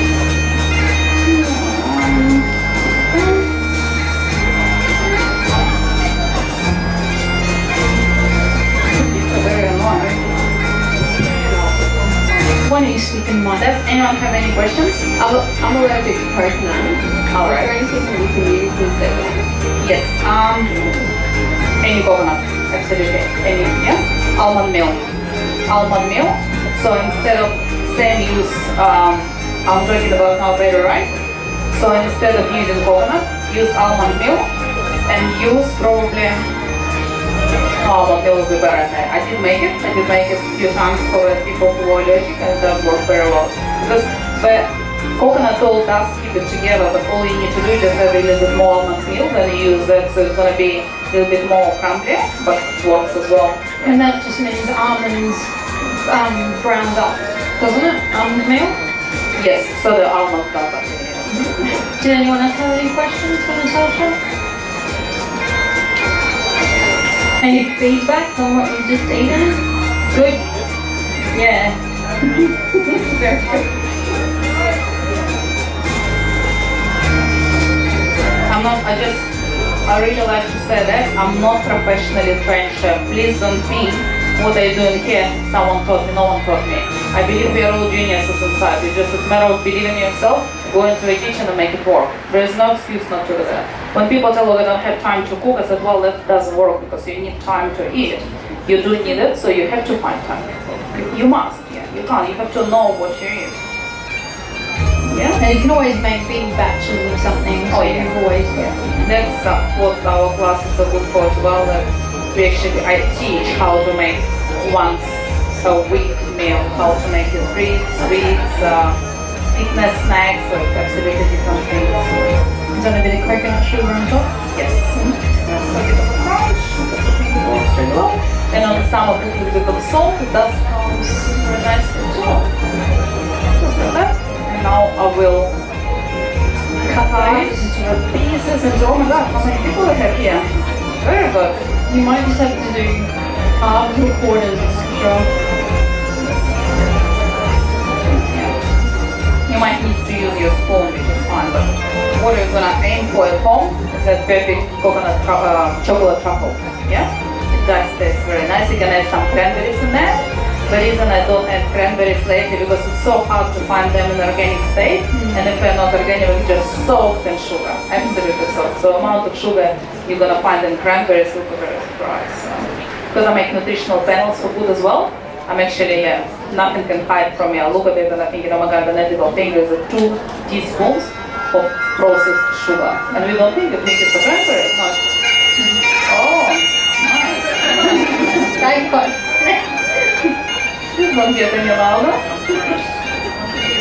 You speak in mind? Does anyone have any questions? I'm, I'm allergic to coconut. All Is there right. anything we can use instead? Yes. Um, any coconut, absolutely. Any, yeah. Almond milk. Almond milk. So instead of same use, um, I'm talking about now better, right? So instead of using coconut, use almond milk and use probably almond milk will be better. I, did make it. I did make it a few times for the people who are allergic and it does work very well. Because the coconut oil does keep it together, but all you need to do is just add a little bit more almond milk and you use that so it's gonna be a little bit more crumbly, but it works as well. And that just means almonds um, ground up, doesn't it? Almond meal. Yes, so the almond does actually. Did anyone else have any questions for the Natasha? Any feedback on what you've just eaten? Good? Yeah. Very good. I'm not, I just, I really like to say that I'm not professionally trained chef. Please don't think what I'm doing here, someone taught me, no one taught me. I believe we are all geniuses inside. It's just a matter of believing in yourself, go into the kitchen and make it work. There is no excuse not to do that. When people tell me they don't have time to cook, I said, well, that doesn't work because you need time to eat it. You do need it, so you have to find time. You, you must, yeah. You can't. You have to know what you eat. Yeah? And you can always make big batches of something, so Oh, yeah. always got. That's uh, what our classes are good for as well. That we actually I teach how to make once a week meal, how to make it treats, sweets, uh, fitness snacks, like absolutely different things. Is that a bit of coconut sugar on top? Yes. That's a bit of a crunch. The that works really. And on the summer, put a little bit of salt. It does come super nice as well. Just like that. And now I will cut these into pieces and oh my god, how many people I have here? Very good. You might just have to do halves or quarters, sure. Might need to use your spoon, which is fine, but what you're gonna aim for at home is a perfect coconut uh, chocolate truffle. Yeah? It does taste very nice. You can add some cranberries in there. The reason I don't add cranberries lately because it's so hard to find them in organic state, and if they're not organic, it's just soaked in sugar, absolutely soaked. So amount of sugar you're gonna find in cranberries will be very surprised. So. Because I make nutritional panels for food as well, I'm actually, yeah, nothing can hide from. I look at it and I think, god, the little fingers are two teaspoons of processed sugar. And we don't think, we think it's a cranberry. No. Oh, nice. Thank God. Please don't get any louder.